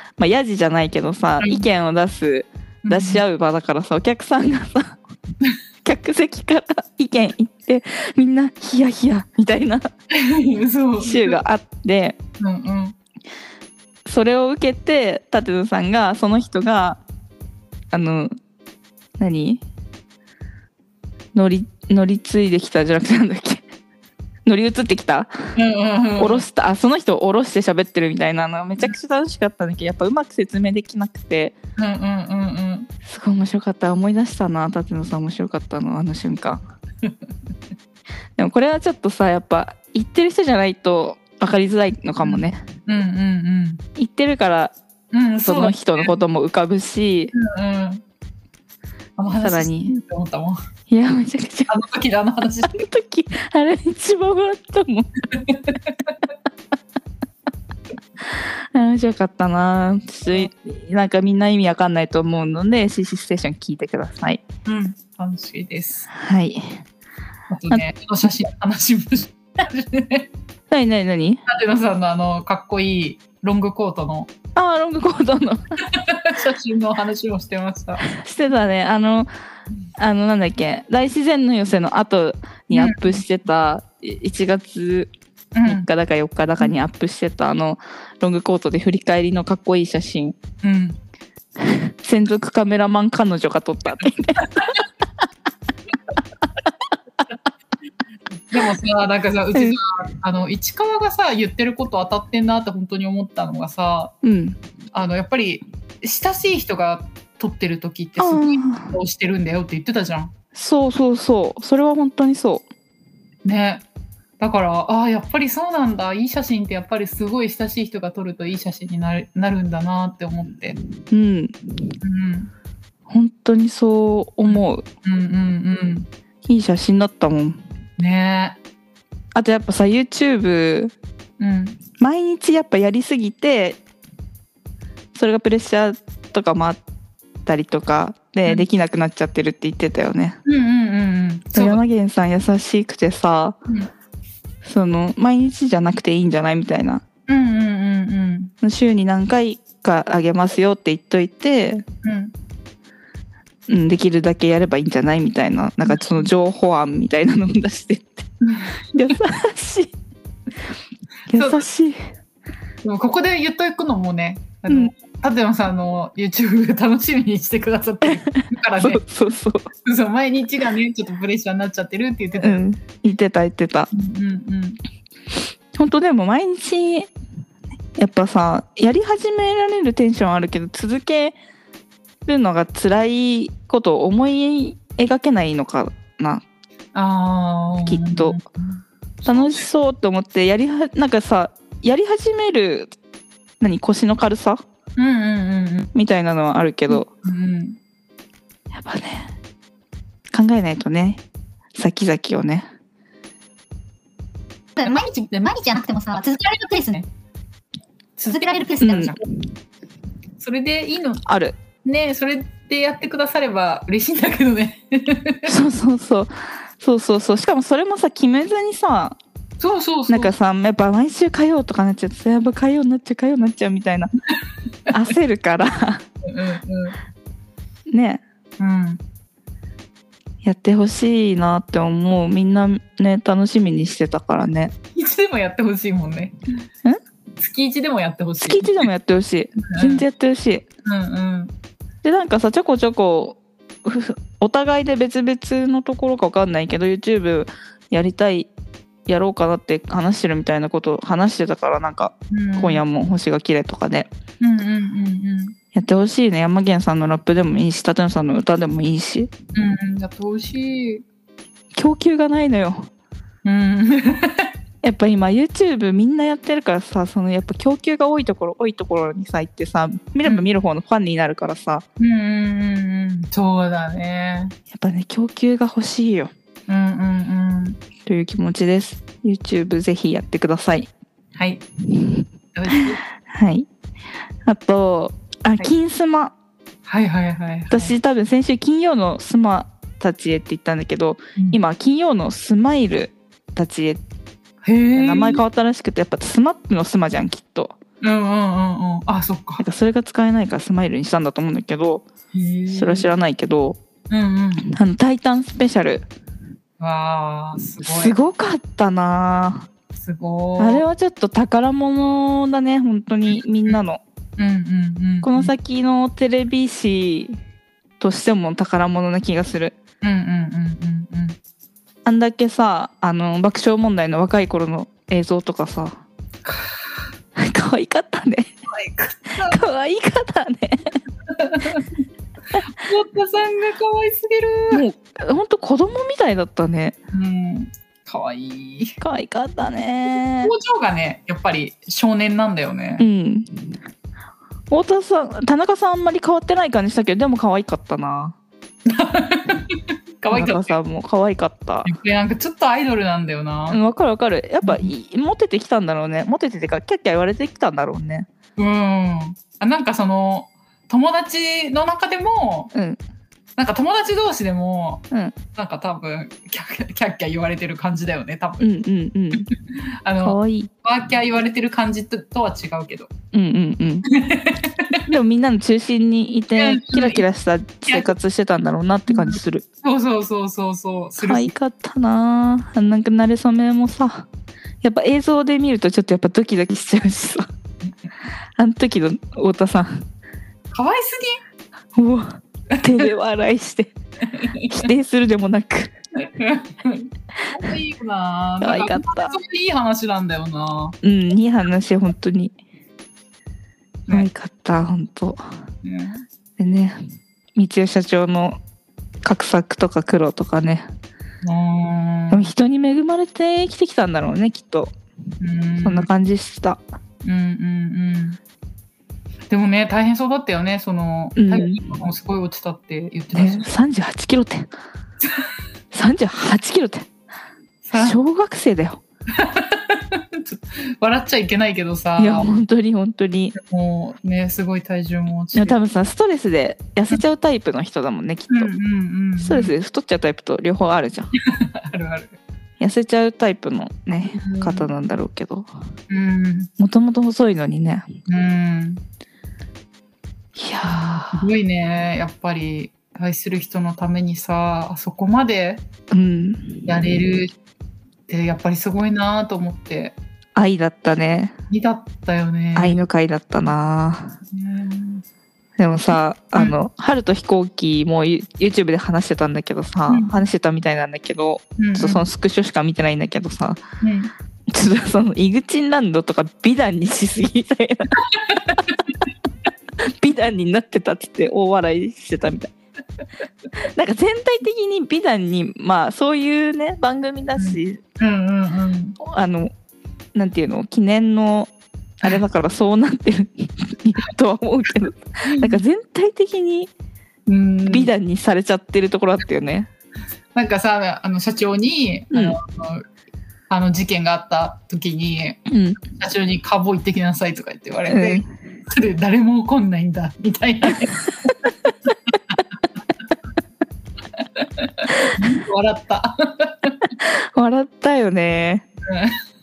まあ、ヤジじゃないけどさ、うん意見を出す出し合合う場だからさお客さんが さ客席から意見言ってみんなヒヤヒヤみたいなうん。そう。週。があってうんうん。それを受けて舘野さんがその人があの何乗り乗り継いできたじゃなくてなんだっけ 乗り移ってきたうんうんうん。下ろしたあその人を下ろして喋ってるみたいなのがめちゃくちゃ楽しかったんだけどやっぱうまく説明できなくてうんうんうんうん。すごい面白かった思い出したな舘野さん面白かったのあの瞬 間でもこれはちょっとさやっぱ言ってる人じゃないと分かりづらいのかもねうんうん言ってるからうん。うん。その人のことも浮かぶし、うんうん。あの話さらにしてるって思ったもん。いや、めちゃくちゃ、あの時のあ の話しあの時、あれ一番笑ったもん。 あれ面白かったなちょっとなんかみんな意味わかんないと思うので、CC ステーション聞いてください。うん、楽しいです。はい。あとね、あの写真の話もしたしね。なになになに舘野さんのあの、かっこいいロングコートの あー、ロングコートの。 写真の話もしてました。してたね。あの、あの、なんだっけ、大自然の寄せの後にアップしてた、1月うん、 3日だか4日だかにアップしてた、あの、ロングコートで振り返りのかっこいい写真。うん。専属カメラマン彼女が撮ったってでもさ、なんかさ、うち さ、あの、市川がさ、言ってること当たってんなって本当に思ったのがさ、うんあの、やっぱり、親しい人が撮ってる時ってあすごいー顔してるんだよって言ってたじゃん。そうそうそうそれは本当にそね。だから、ああ、やっぱりそうなんだ。いい写真ってやっぱりすごい親しい人が撮るといい写真になるなるんだなって思って。ううんうん。本当にそう思ううんうんうん。いい写真だったもんねあとやっぱさ YouTube うん。毎日やっぱやりすぎてそれがプレッシャーとかもあったりとかうでんできなくなっちゃってるって言ってたよね。うんうんうんうん。そう。山源さん優しくてさ、うんその毎日じゃなくていいんじゃないみたいなうんうんうん週に何回かあげますよって言っといて、うん。うん。うん、できるだけやればいいんじゃないみたいななんかその情報案みたいなのも出してって 優しいそう優しいでもここで言っとくのもね、あうんの、立山さんの YouTube 楽しみにしてくださってるから そねう、そうそう、そう毎日がね、ちょっとプレッシャーになっちゃってるって言ってた。ううんん、言ってた言ってたうん本当でも毎日やっぱさやり始められるテンションあるけど続けるのが辛いことを思い描けないのかなうん。ああ。きっと。楽しそうと思ってやりはなんかさやり始める何腰の軽さうんうんうんみたいなのはあるけど、うん。うん。やっぱね考えないとね先々をね毎日、毎日じゃなくてもさ、続けられるペースね。続けられるペースになるじゃん。それでいいのあるね、それでやってくだされば嬉しいんだけど ね。 そうそうそうそうそうそうしかもそれもさ決めずにさそうそうそう。なんかさやっぱ毎週火曜とかなっちゃってやっぱ火曜になっちゃう火曜になっちゃうみ たいな焦るからうんうんねうん。うん。やってほしいなって思うみんなね楽しみにしてたからね一でもやってほしいもんね。月一でもやってほしい。月1でもやってほしい全然やってほしいうんうん。でなんかさちょこちょこ ふふお互いで別々のところか分かんないけど YouTube やりたいやろうかなって話してるみたいなことを話してたからなんかうん今夜も星が綺麗とかでうんうんうんやってほしいね山源さんのラップでもいいし舘野さんの歌でもいいしうん。うん、やってほしい。供給がないのようん。やっぱ今 YouTube みんなやってるからさそのやっぱ供給が多いところ多いところにさ行ってさ見れば見る方のファンになるからさうんうんうんうん。そうだね。やっぱね供給が欲しいようんうんうん。という気持ちです YouTube ぜひやってくださいはい。はい。あと、あ、金スマ。はいはいはい、はい。私多分先週金曜のスマたちへって言ったんだけど、うん、今金曜のスマイルたちへへえ。名前変わったらしくて、やっぱスマップのスマじゃん、きっと。うんうんうんうん。あ、そっかなん。かそれが使えないからスマイルにしたんだと思うんだけど、へえそれは知らないけど、うんうん。あの、タイタンスペシャル。わあ、すごい。すごかったなぁすごい。あれはちょっと宝物だね、本当にみんなの。うんうんうん。この。先のテレビ誌としても宝物な気がする。うんうんうんうんうん。あんだけさあの爆笑問題の若い頃の映像とかさ 可愛かったね可愛かった可愛かったね太田さんが可愛すぎる。もうほんと子供みたいだったねうん。可愛い。可愛かったね表情がね、やっぱり少年なんだよねう。ん太田さん田中さんあんまり変わってない感じしたけどでも可愛かったな可愛か田った。中さんも可愛かったやっぱりなんかちょっとアイドルなんだよな。うんわかるわかるやっぱいモテてきたんだろうねモテててかキャッキャ言われてきたんだろうねうん、あなんかその友達の中でもうんなんか友達同士でも、うんなんか多分キャッキャキャッキャ言われてる感じだよね多う分んうんうんあの可愛いワーキャー言われてる感じととは違うけどうんうん うん。でもみんなの中心にいうんてキラキラした生活してたんだろうなって感じする。そうそうそうそうそうする可愛かったなぁ。なんか慣れ初めもさ、やっぱ映像で見るとちょっとやっぱドキドキしちゃうし さ。あの時の太田さん、可愛すうわ、手で笑いして、 否定するでもなく、ぎ ん可愛いよな可愛かなんったそ。れいい話なんだよな、うん、いい話、本当に。ね可愛かった、本当。うんでね、三代社長の画策とか苦労とかねあでも人に恵まれて生きてきたんだろうねきっとそんな感じしたうんうんうん。でもね、大変そうだったよね。その、うん体力もすごい落ちたって言ってたしね。38キロって 38キロってさちょ小学生だよっと 笑っちゃいけないけどさい、や本当に本当にもうね、すごい体重も落でちもて。多分さストレスで痩せちゃうタイプの人だもんねきっと、うんうんうん。ストレスで太っちゃうタイプと両方あるじゃんあるある。痩せちゃうタイプのねうん方なんだろうけどうん。もともと細いのにねうん。いやすごいね、やっぱり。愛する人のためにさ、あそこまでーうんやれるって、やっぱりすごいなと思って。愛だったねにだったよね。愛の会だったなうんでもさうんあの「春と飛行機」も You- YouTube で話してたんだけどさ、うん話してたみたいなんだけどうんちょっとそのスクショしか見てないんだけどさ うんちょっとそのイグチンランドとか美談にしすぎみたいな 美談になってたっつって大笑いしてたみたいなんか全体的に美談にまあそういうね番組だし、うんうんうん。あのなんていうの記念のあれだからそうなってるとは思うけどなんか全体的にうん美談にされちゃってるところあったよね。なんかさあの社長に、うんあのあの事件があった時にうん、社長に「カーボーイ行ってきなさい」とかって言われうてん、 「それ誰も怒んないんだ」みたいな。笑った。笑ったよね。